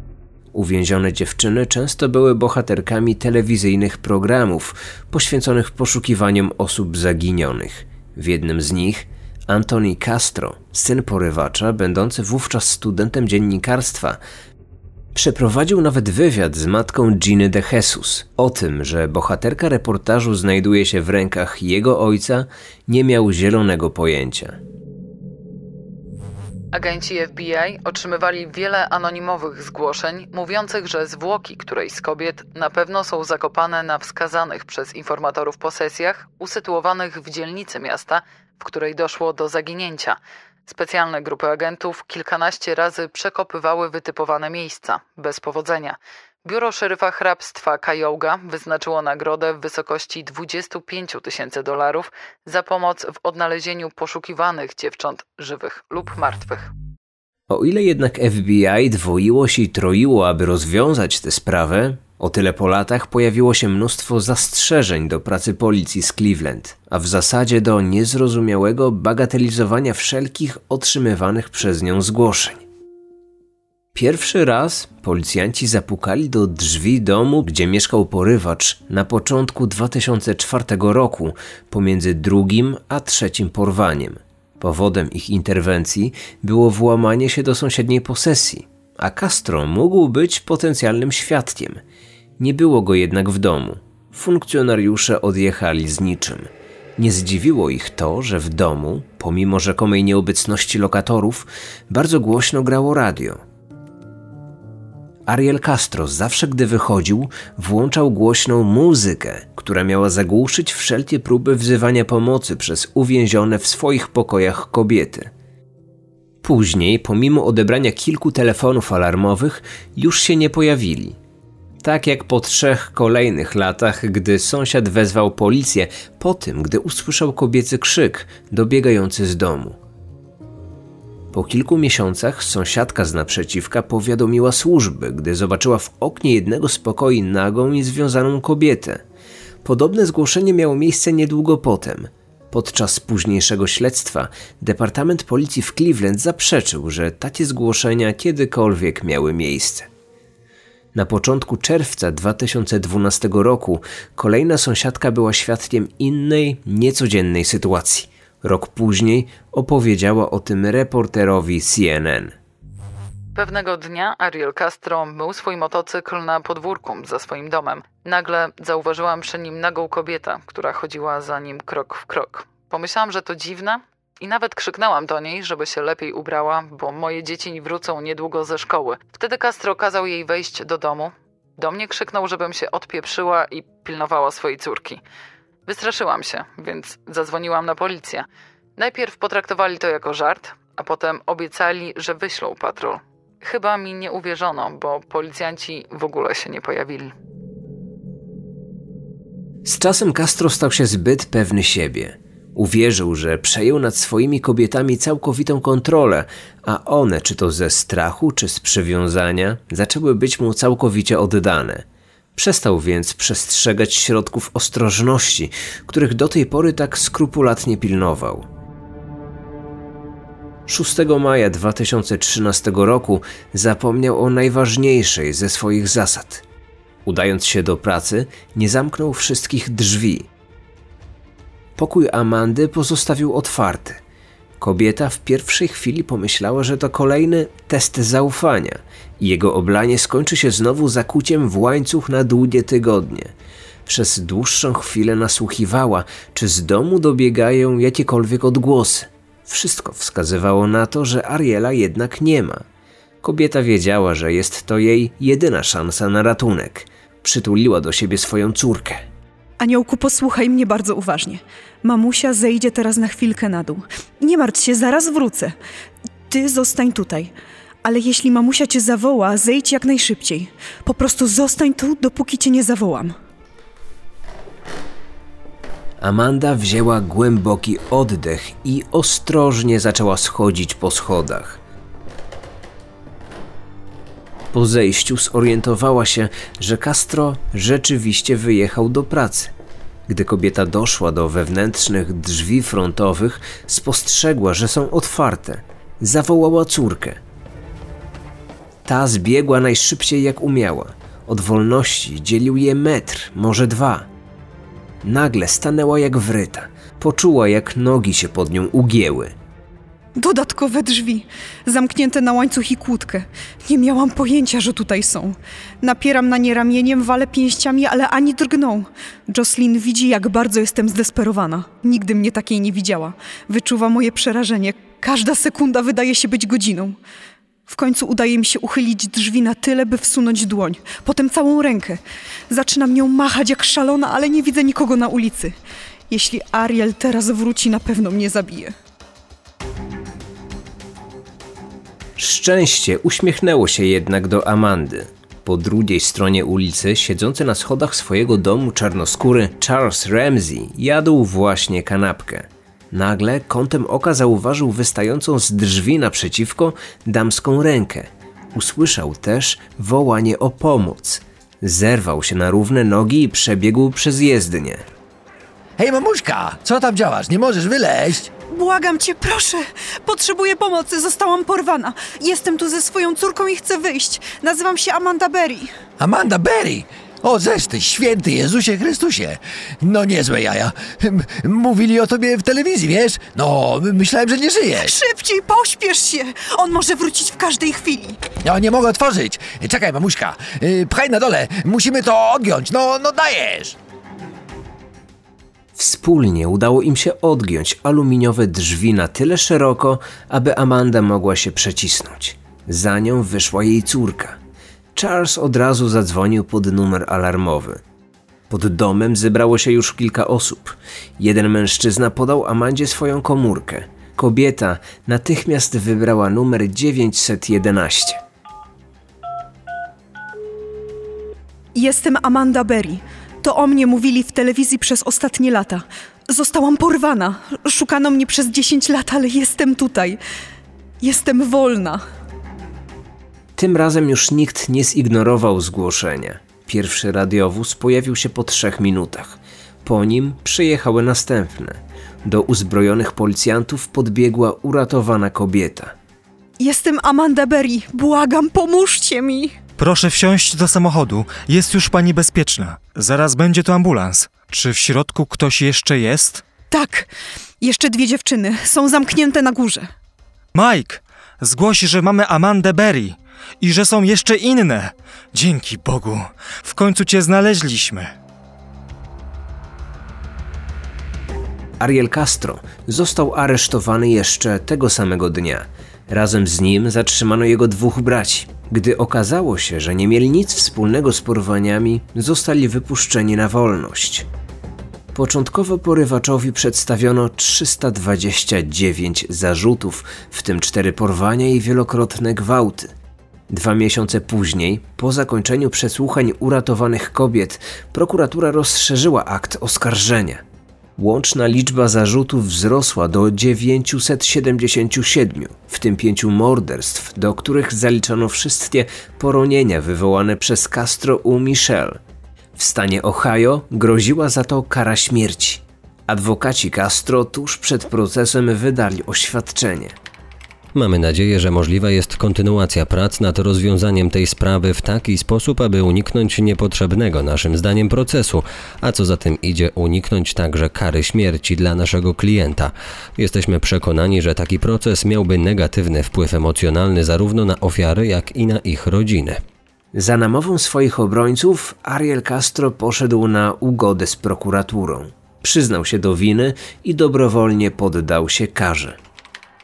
Uwięzione dziewczyny często były bohaterkami telewizyjnych programów poświęconych poszukiwaniom osób zaginionych. W jednym z nich Antoni Castro, syn porywacza, będący wówczas studentem dziennikarstwa, przeprowadził nawet wywiad z matką Giny de Jesus. O tym, że bohaterka reportażu znajduje się w rękach jego ojca, nie miał zielonego pojęcia. Agenci FBI otrzymywali wiele anonimowych zgłoszeń mówiących, że zwłoki którejś z kobiet na pewno są zakopane na wskazanych przez informatorów posesjach usytuowanych w dzielnicy miasta, w której doszło do zaginięcia. Specjalne grupy agentów kilkanaście razy przekopywały wytypowane miejsca, bez powodzenia. Biuro szeryfa hrabstwa Kajoga wyznaczyło nagrodę w wysokości 25 tysięcy dolarów za pomoc w odnalezieniu poszukiwanych dziewcząt żywych lub martwych. O ile jednak FBI dwoiło się i troiło, aby rozwiązać tę sprawę, o tyle po latach pojawiło się mnóstwo zastrzeżeń do pracy policji z Cleveland, a w zasadzie do niezrozumiałego bagatelizowania wszelkich otrzymywanych przez nią zgłoszeń. Pierwszy raz policjanci zapukali do drzwi domu, gdzie mieszkał porywacz na początku 2004 roku, pomiędzy drugim a trzecim porwaniem. Powodem ich interwencji było włamanie się do sąsiedniej posesji, a Castro mógł być potencjalnym świadkiem. Nie było go jednak w domu. Funkcjonariusze odjechali z niczym. Nie zdziwiło ich to, że w domu, pomimo rzekomej nieobecności lokatorów, bardzo głośno grało radio. Ariel Castro zawsze gdy wychodził, włączał głośną muzykę, która miała zagłuszyć wszelkie próby wzywania pomocy przez uwięzione w swoich pokojach kobiety. Później, pomimo odebrania kilku telefonów alarmowych, już się nie pojawili. Tak jak po trzech kolejnych latach, gdy sąsiad wezwał policję po tym, gdy usłyszał kobiecy krzyk dobiegający z domu. Po kilku miesiącach sąsiadka z naprzeciwka powiadomiła służby, gdy zobaczyła w oknie jednego z pokoi nagą i związaną kobietę. Podobne zgłoszenie miało miejsce niedługo potem. Podczas późniejszego śledztwa Departament Policji w Cleveland zaprzeczył, że takie zgłoszenia kiedykolwiek miały miejsce. Na początku czerwca 2012 roku kolejna sąsiadka była świadkiem innej, niecodziennej sytuacji. Rok później opowiedziała o tym reporterowi CNN. Pewnego dnia Ariel Castro mył swój motocykl na podwórku za swoim domem. Nagle zauważyłam przy nim nagą kobietę, która chodziła za nim krok w krok. Pomyślałam, że to dziwne i nawet krzyknęłam do niej, żeby się lepiej ubrała, bo moje dzieci wrócą niedługo ze szkoły. Wtedy Castro kazał jej wejść do domu. Do mnie krzyknął, żebym się odpieprzyła i pilnowała swojej córki. Wystraszyłam się, więc zadzwoniłam na policję. Najpierw potraktowali to jako żart, a potem obiecali, że wyślą patrol. Chyba mi nie uwierzono, bo policjanci w ogóle się nie pojawili. Z czasem Castro stał się zbyt pewny siebie. Uwierzył, że przejął nad swoimi kobietami całkowitą kontrolę, a one, czy to ze strachu, czy z przywiązania, zaczęły być mu całkowicie oddane. Przestał więc przestrzegać środków ostrożności, których do tej pory tak skrupulatnie pilnował. 6 maja 2013 roku zapomniał o najważniejszej ze swoich zasad. Udając się do pracy, nie zamknął wszystkich drzwi. Pokój Amandy pozostawił otwarty. Kobieta w pierwszej chwili pomyślała, że to kolejny test zaufania i jego oblanie skończy się znowu zakuciem w łańcuch na długie tygodnie. Przez dłuższą chwilę nasłuchiwała, czy z domu dobiegają jakiekolwiek odgłosy. Wszystko wskazywało na to, że Ariela jednak nie ma. Kobieta wiedziała, że jest to jej jedyna szansa na ratunek. Przytuliła do siebie swoją córkę. Aniołku, posłuchaj mnie bardzo uważnie. Mamusia zejdzie teraz na chwilkę na dół. Nie martw się, zaraz wrócę. Ty zostań tutaj. Ale jeśli mamusia cię zawoła, zejdź jak najszybciej. Po prostu zostań tu, dopóki cię nie zawołam. Amanda wzięła głęboki oddech i ostrożnie zaczęła schodzić po schodach. Po zejściu zorientowała się, że Castro rzeczywiście wyjechał do pracy. Gdy kobieta doszła do wewnętrznych drzwi frontowych, spostrzegła, że są otwarte. Zawołała córkę. Ta zbiegła najszybciej jak umiała. Od wolności dzielił je metr, może dwa. Nagle stanęła jak wryta. Poczuła, jak nogi się pod nią ugięły. Dodatkowe drzwi, zamknięte na łańcuch i kłódkę. Nie miałam pojęcia, że tutaj są. Napieram na nie ramieniem, walę pięściami, ale ani drgną. Jocelyn widzi, jak bardzo jestem zdesperowana. Nigdy mnie takiej nie widziała. Wyczuwa moje przerażenie. Każda sekunda wydaje się być godziną. W końcu udaje mi się uchylić drzwi na tyle, by wsunąć dłoń, potem całą rękę. Zaczynam nią machać jak szalona, ale nie widzę nikogo na ulicy. Jeśli Ariel teraz wróci, na pewno mnie zabije. Szczęście uśmiechnęło się jednak do Amandy. Po drugiej stronie ulicy, siedzący na schodach swojego domu czarnoskóry Charles Ramsey jadł właśnie kanapkę. Nagle kątem oka zauważył wystającą z drzwi naprzeciwko damską rękę. Usłyszał też wołanie o pomoc. Zerwał się na równe nogi i przebiegł przez jezdnię. Hej, mamuśka, co tam działasz? Nie możesz wyleźć? Błagam cię, proszę! Potrzebuję pomocy, zostałam porwana. Jestem tu ze swoją córką i chcę wyjść. Nazywam się Amanda Berry. Amanda Berry! O, zeż ty, święty Jezusie Chrystusie! No niezłe jaja. M- Mówili o tobie w telewizji, wiesz? No, myślałem, że nie żyjesz. Szybciej, pośpiesz się! On może wrócić w każdej chwili. No, nie mogę otworzyć. Czekaj, mamuśka. Y, Pchaj na dole, musimy to odgiąć. No, no dajesz! Wspólnie udało im się odgiąć aluminiowe drzwi na tyle szeroko, aby Amanda mogła się przecisnąć. Za nią wyszła jej córka. Charles od razu zadzwonił pod numer alarmowy. Pod domem zebrało się już kilka osób. Jeden mężczyzna podał Amandzie swoją komórkę. Kobieta natychmiast wybrała numer 911. Jestem Amanda Berry. To o mnie mówili w telewizji przez ostatnie lata. Zostałam porwana. Szukano mnie przez 10 lat, ale jestem tutaj. Jestem wolna. Tym razem już nikt nie zignorował zgłoszenia. Pierwszy radiowóz pojawił się po trzech minutach. Po nim przyjechały następne. Do uzbrojonych policjantów podbiegła uratowana kobieta. Jestem Amanda Berry. Błagam, pomóżcie mi. Proszę wsiąść do samochodu. Jest już pani bezpieczna. Zaraz będzie tu ambulans. Czy w środku ktoś jeszcze jest? Tak, jeszcze dwie dziewczyny. Są zamknięte na górze. Mike, zgłoś, że mamy Amandę Berry i że są jeszcze inne. Dzięki Bogu. W końcu cię znaleźliśmy. Ariel Castro został aresztowany jeszcze tego samego dnia. Razem z nim zatrzymano jego dwóch braci. Gdy okazało się, że nie mieli nic wspólnego z porwaniami, zostali wypuszczeni na wolność. Początkowo porywaczowi przedstawiono 329 zarzutów, w tym cztery porwania i wielokrotne gwałty. Dwa miesiące później, po zakończeniu przesłuchań uratowanych kobiet, prokuratura rozszerzyła akt oskarżenia. Łączna liczba zarzutów wzrosła do 977, w tym pięciu morderstw, do których zaliczono wszystkie poronienia wywołane przez Castro u Michelle. W stanie Ohio groziła za to kara śmierci. Adwokaci Castro tuż przed procesem wydali oświadczenie. Mamy nadzieję, że możliwa jest kontynuacja prac nad rozwiązaniem tej sprawy w taki sposób, aby uniknąć niepotrzebnego naszym zdaniem procesu, a co za tym idzie uniknąć także kary śmierci dla naszego klienta. Jesteśmy przekonani, że taki proces miałby negatywny wpływ emocjonalny zarówno na ofiary, jak i na ich rodziny. Za namową swoich obrońców Ariel Castro poszedł na ugodę z prokuraturą. Przyznał się do winy i dobrowolnie poddał się karze.